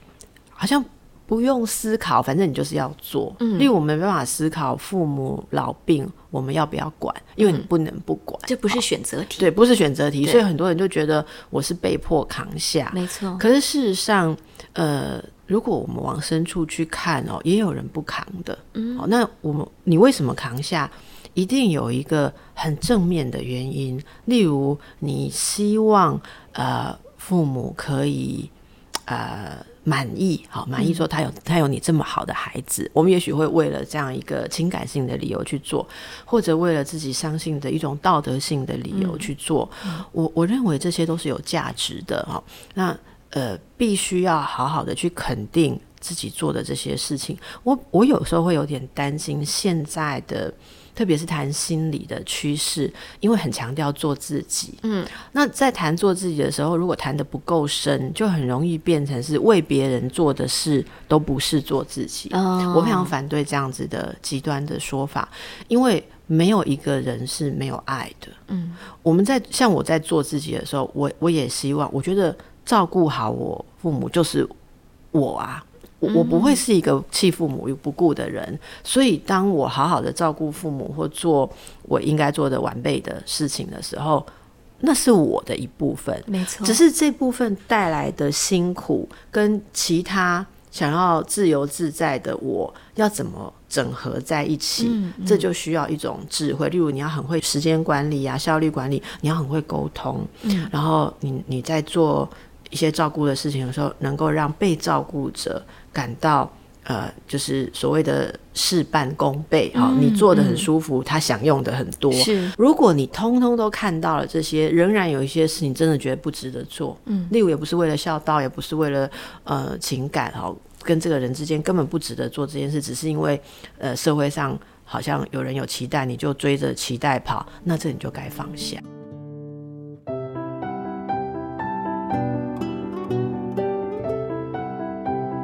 好像不用思考，反正你就是要做。嗯，例如我们没办法思考父母老病，我们要不要管，因为你不能不管。这不是选择题，嗯对，不是选择题，所以很多人就觉得我是被迫扛下。没错，可是事实上，呃，如果我们往深处去看哦，也有人不扛的。嗯，好、那我们你为什么扛下？一定有一个很正面的原因，例如你希望呃父母可以呃满意，好满意说他有他有你这么好的孩子，我们也许会为了这样一个情感性的理由去做，或者为了自己相信的一种道德性的理由去做，我我认为这些都是有价值的哦哈、那呃，必须要好好的去肯定自己做的这些事情。我我有时候会有点担心现在的。特别是谈心理的趋势，因为很强调做自己。嗯，那在谈做自己的时候，如果谈的不够深，就很容易变成是为别人做的事都不是做自己。哦我非常反对这样子的极端的说法，因为没有一个人是没有爱的。嗯，我们在像我在做自己的时候，我我也希望，我觉得照顾好我父母就是我啊。我我不会是一个弃父母于不顾的人，所以当我好好的照顾父母或做我应该做的完备的事情的时候，那是我的一部分。没错，只是这部分带来的辛苦跟其他想要自由自在的我要怎么整合在一起，这就需要一种智慧。例如，你要很会时间管理啊，效率管理，你要很会沟通，然后你你在做一些照顾的事情的时候，能够让被照顾者感到。呃，就是所谓的事半功倍哈、你做的很舒服，他享用的很多，是如果你通通都看到了这些，仍然有一些事情真的觉得不值得做，嗯，例如也不是为了孝道，也不是为了呃情感哈，跟这个人之间根本不值得做这件事，只是因为呃社会上好像有人有期待，你就追着期待跑，那这你就该放下。